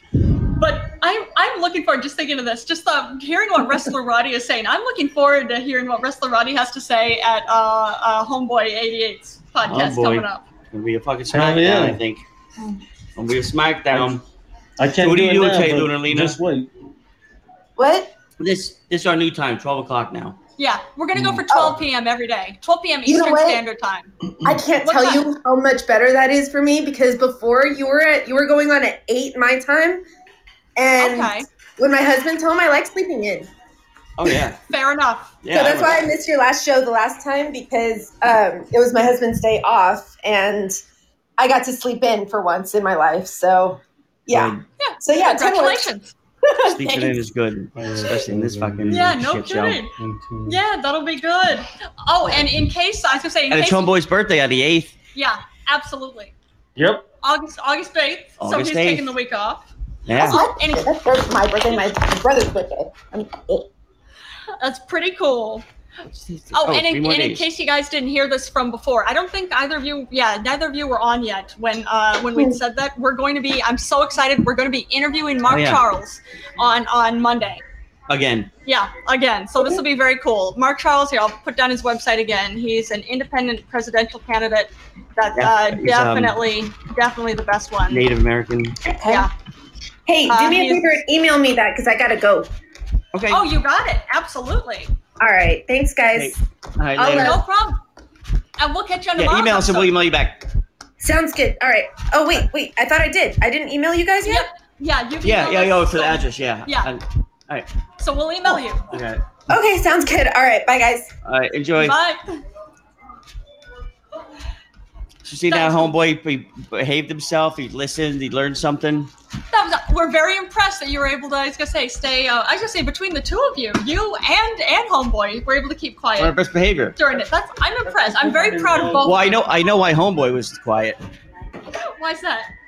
But I'm I'm looking forward. Just thinking of this, just uh, hearing what Wrestler Roddy is saying. I'm looking forward to hearing what Wrestler Roddy has to say at uh, uh, Homeboy 88's podcast Homeboy. coming up. It'll be a fucking Hell SmackDown, yeah. I think. It'll be a SmackDown. I can't. So what do do you it do with now, Taylor but and Lena? Just wait. What? This this is our new time, 12 o'clock now. Yeah, we're gonna go Mm. for 12 p.m. every day. 12 p.m. Oh. You know Eastern what? Standard Time. I Mm. can't What tell time? you how much better that is for me because before you were at you were going on at eight my time, and Okay. When my husband's home, I like sleeping in. Oh yeah, Fair enough. yeah. so I that's why I missed your last show the last time because um, it was my husband's day off and I got to sleep in for once in my life. So, yeah. would- So, yeah, ten works. Congratulations. Sleeping in is good, especially in this fucking Yeah, no Mm, shit kidding. show. Yeah. Yeah, that'll be good. Oh, and in case I was gonna say, in And case, it's homeboy's birthday on the eighth. yeah, absolutely. Yep. August August eighth. So August he's 8th. taking the week off. Yeah, Oh, and That's both my birthday, my brother's birthday. I'm eight. that's pretty cool. Oh, and, in, and in case you guys didn't hear this from before, I don't think either of you, yeah, neither of you were on yet when uh, when we said that we're going to be. I'm so excited. We're going to be interviewing Mark Oh, yeah. Charles on on Monday. again, Yeah, again. So this will be very cool. Mark Charles here. I'll put down his website again. He's an independent presidential candidate. That Yeah, uh, he's, um, definitely, definitely the best one. Native American. Okay. Yeah. Hey, do Uh, me a he's- favor and email me that because I got to go. Okay. Oh, you got it. Absolutely. All right. Thanks, guys. Hey, All right, I'll Oh, later. let- no problem. And we'll catch you on Yeah, tomorrow's email us and we'll episode. email you back. Sounds good. All right. Oh, wait, wait. I thought I did. I didn't email you guys Yep. yet? Yeah, you. Yeah, email yeah, us, yeah. For the so- address, yeah. Yeah. And- So we'll email you. Okay. Okay, sounds good. All right. Bye, guys. All right. Enjoy. Bye. So see that Thanks. homeboy he behaved himself. He listened. He learned something. That was, we're very impressed that you were able to. I was gonna say, stay. Uh, I was gonna say between the two of you, you and and homeboy, were able to keep Learn quiet best behavior. during it. That's I'm impressed. I'm very proud of both. Well, I know, I know why homeboy was quiet. Why is that?